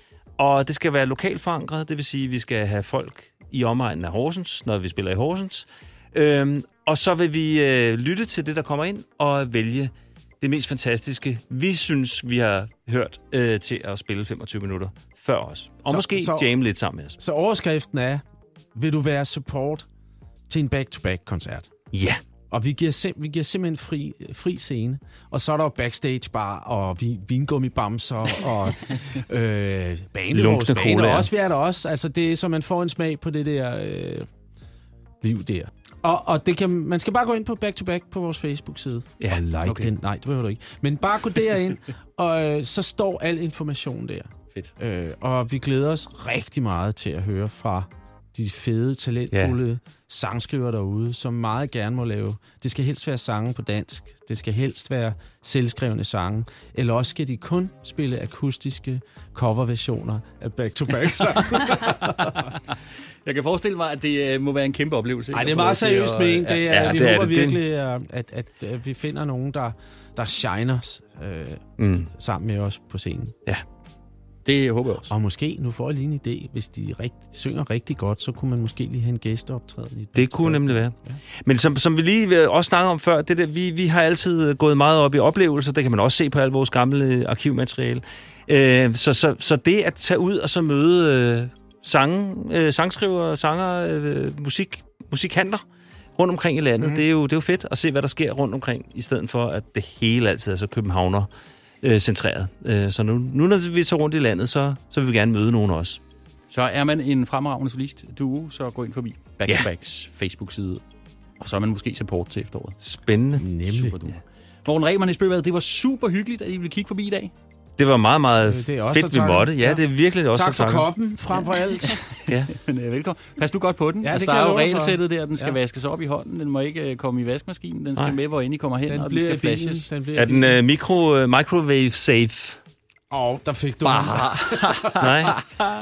Og det skal være lokalt forankret, det vil sige, at vi skal have folk i omegnen af Horsens, når vi spiller i Horsens. Øhm, og så vil vi øh, lytte til det, der kommer ind, og vælge det mest fantastiske, vi synes, vi har hørt øh, til at spille 25 minutter før os. Og så, Så- måske så- så... jamme lidt sammen med os. Så overskriften er, vil du være support til en back-to-back-koncert? Ja. Og vi giver, sim- vi giver simpelthen fri, fri scene. Og så er der jo backstage bar og vi- vingummibamser og øh, banelås. Lunkne Bane colaer. også, vi er der også. Altså, det er, så man får en smag på det der øh, liv der. Og, og det kan, man skal bare gå ind på back-to-back på vores Facebook-side. Ja, og like okay. den. Nej, det behøver du ikke. Men bare gå derind, og øh, så står al information der. Fedt. Øh, og vi glæder os rigtig meget til at høre fra de fede, talentfulde yeah. sangskriver derude, som meget gerne må lave. Det skal helst være sange på dansk. Det skal helst være selvskrevne sange. Eller også skal de kun spille akustiske coverversioner af Back to Back. Jeg kan forestille mig, at det øh, må være en kæmpe oplevelse. Nej, ikke? det er At få lov til meget seriøst at- ment. Det er, ja, vi det håber er Det- det. virkelig, øh, at, at, at vi finder nogen, der, der shiner øh, Mm. mm. sammen med os på scenen. Ja. Det håber jeg også. Og måske, nu får jeg lige en idé, hvis de rigt, synger rigtig godt, så kunne man måske lige have en gæsteoptræden i Det kunne nemlig være. Men som, som vi lige øh, også snakkede om før, det der, vi, vi har altid øh, gået meget op i oplevelser. Det kan man også se på alt vores gamle øh, arkivmateriale. Øh, så, så, så det at tage ud og så møde øh, sange, øh, sangskrivere, sanger, øh, musik, musikanter rundt omkring i landet, mm. det, er jo, det er jo fedt at se, hvad der sker rundt omkring, i stedet for, at det hele altid er så københavner øh, centreret. Øh, så nu, nu, når vi så rundt i landet, så, så vil vi gerne møde nogen også. Så er man en fremragende solist duo, så gå ind forbi Back Ja. to Backs Facebook-side. Og så er man måske support til efteråret. Spændende. Nemlig. Super duper. Morten Rehmann i Spilbad, det var super hyggeligt, at I ville kigge forbi i dag. Det var meget, meget Det er os, der fedt, vi takker. måtte. Ja, Ja. det er virkelig også Tak for koppen, frem for alt. Ja. Men, øh, velkommen. Pas nu godt på den. Ja, altså, der det kan er jeg jo love dig for. regelsættet der, den skal Ja. ja. vaskes op i hånden, den må ikke øh, komme i vaskemaskinen, den skal Nej. med, hvor end I kommer hen, Den og den bliver skal i bilen. flashes. Den bliver Er den øh, mikro, øh, microwave safe? Og der fik du Nej.